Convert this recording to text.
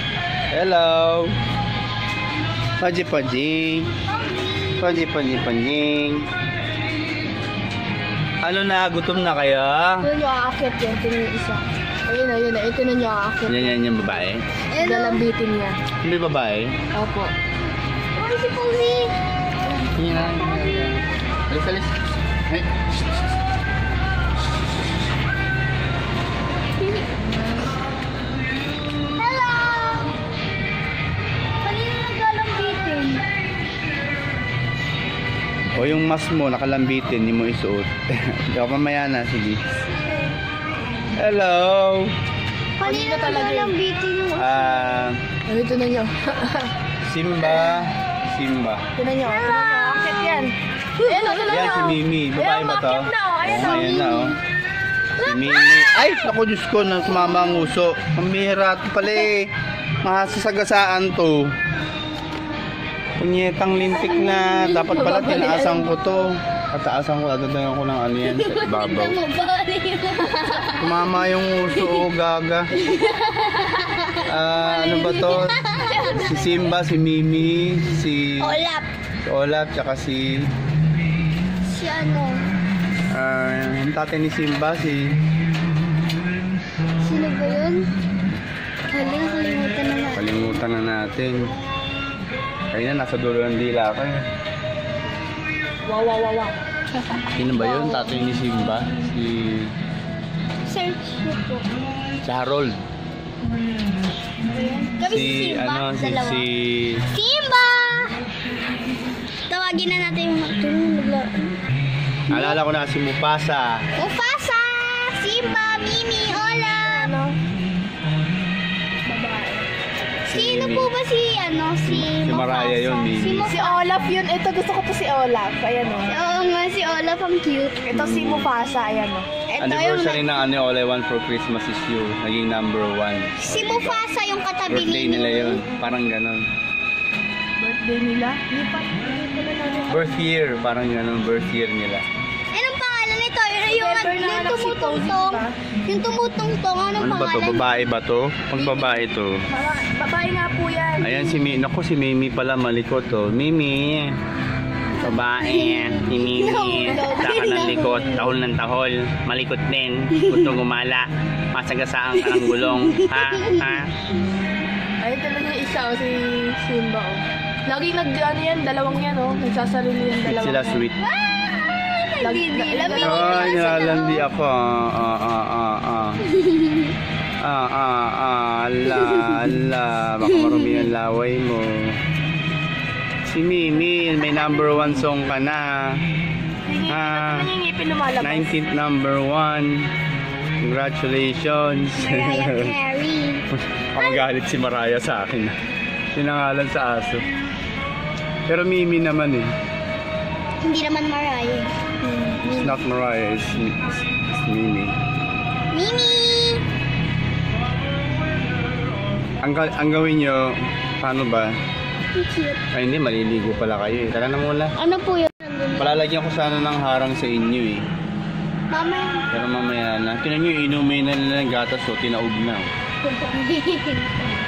Hello. Paji Paji. Paji Paji Paji. Ano na, gutom na kayo? Ito nyo aakit yan. Ito yung isa. Ayun, ayun. Ito na nyo aakit. Yan yan yung babae. Galambitin niya. Hindi babae. Opo. Oh, si Pumi. Yan. Alis, alis. Ay. O yung mask mo, nakalambitin, hindi mo isuot. Ikaw mamaya na, sige. Hello. Kanina talaga yun. naglalambitin yung Ah, Ayun, ito na nyo. Simba. Simba. Ito na nyo. Ito na nyo. Aakit yan. Ayun, ito na Yan nyo. si Mimi. Babae ba to? umakyat na, oh. Ayan, oh. ayan na, oh. Si Mimi. Ay, naku, Diyos ko, nang sumama ang uso. Pambihira ito pala eh. Masasagasaan to. Punyetang lintik na. Dapat pala tinaasan ko to. Kataasan ko, dadagdagan ko ng ano yan sa ibabaw. Tumama yung uso, oh, gaga. Ah, ano ba to? Si Simba, si Mimi, si... Olap. Si Olaf, tsaka si... Si ano? Ah, yung tatay ni Simba, si... Sino ba yun? Kalimutan na natin. Kalimutan na natin. Kaya na, nasa dulo ng dila ko eh. Wow, wow, wow, wow. Sino ba yun? Tatay ni Simba? Si... Search po. Si Harold. Kami si Si, Simba. ano, si... dalawa. si... Simba! Tawagin na natin yung magtulong. Alala ko na si Mufasa. Mufasa! Simba! Mimi! Ola! Ano? Sino po ba si ano? Si, Si Mariah yun, Mimi. Si Si Mufasa. Olaf yun. Ito, gusto ko to si Olaf. Ayan, o. Oo nga, si Olaf ang cute. Ito si Mufasa. Ayan, o. Ito yung Anniversary ng ano, All I Want for Christmas is You. Naging number one. si Mufasa yung katabi Birthday ni nila yun. Parang ganon. Birthday nila. Namin. Birth year. Parang ganon. Birth year nila. Pangalan nito? Yung, yung, na yung si tumutungtong. Yung tumutungtong. Anong Ano ba to? Babae ba to? Pag babae to. Baba- Babae nga po yan. Ayan si Mimi. Naku, si Mimi pala malikot to. Mimi. Babae. Si Mimi. Saka ng likot. Tahol ng tahol. Malikot din. Gusto gumala. Masagasaan ka ng gulong. Ha? Ha? Ay, ito lang yung isa, o, si Simba, o. Lagi nag, ano yan, dalawang yan, o. Nagsasarili yung dalawang Sila yan. Lagi, Nagdidila. lagi- Ay, nilalandi ako. Ah, ah, ah, ah. Ah, ah, ah. Ala, ala. Baka marumi ang laway mo. Si Mimi, may number one song ka na. Ah, Nangingipin lumalabas. 19th number one. Congratulations. Mariah Carey. Pamagalit si Mariah sa akin. Sinangalan sa aso. Pero Mimi naman eh. Hindi naman Mariah. It's not Mariah, it's, it's, it's Mimi. Mimi! Ang, ang gawin nyo, paano ba? Cute. Ay hindi, maliligo pala kayo eh. Tara na muna. Ano po yun? Palalagyan ko sana ng harang sa inyo eh. Mama. Pero mamaya na. Tinan nyo, inumin na nila ng gatas o tinaog na.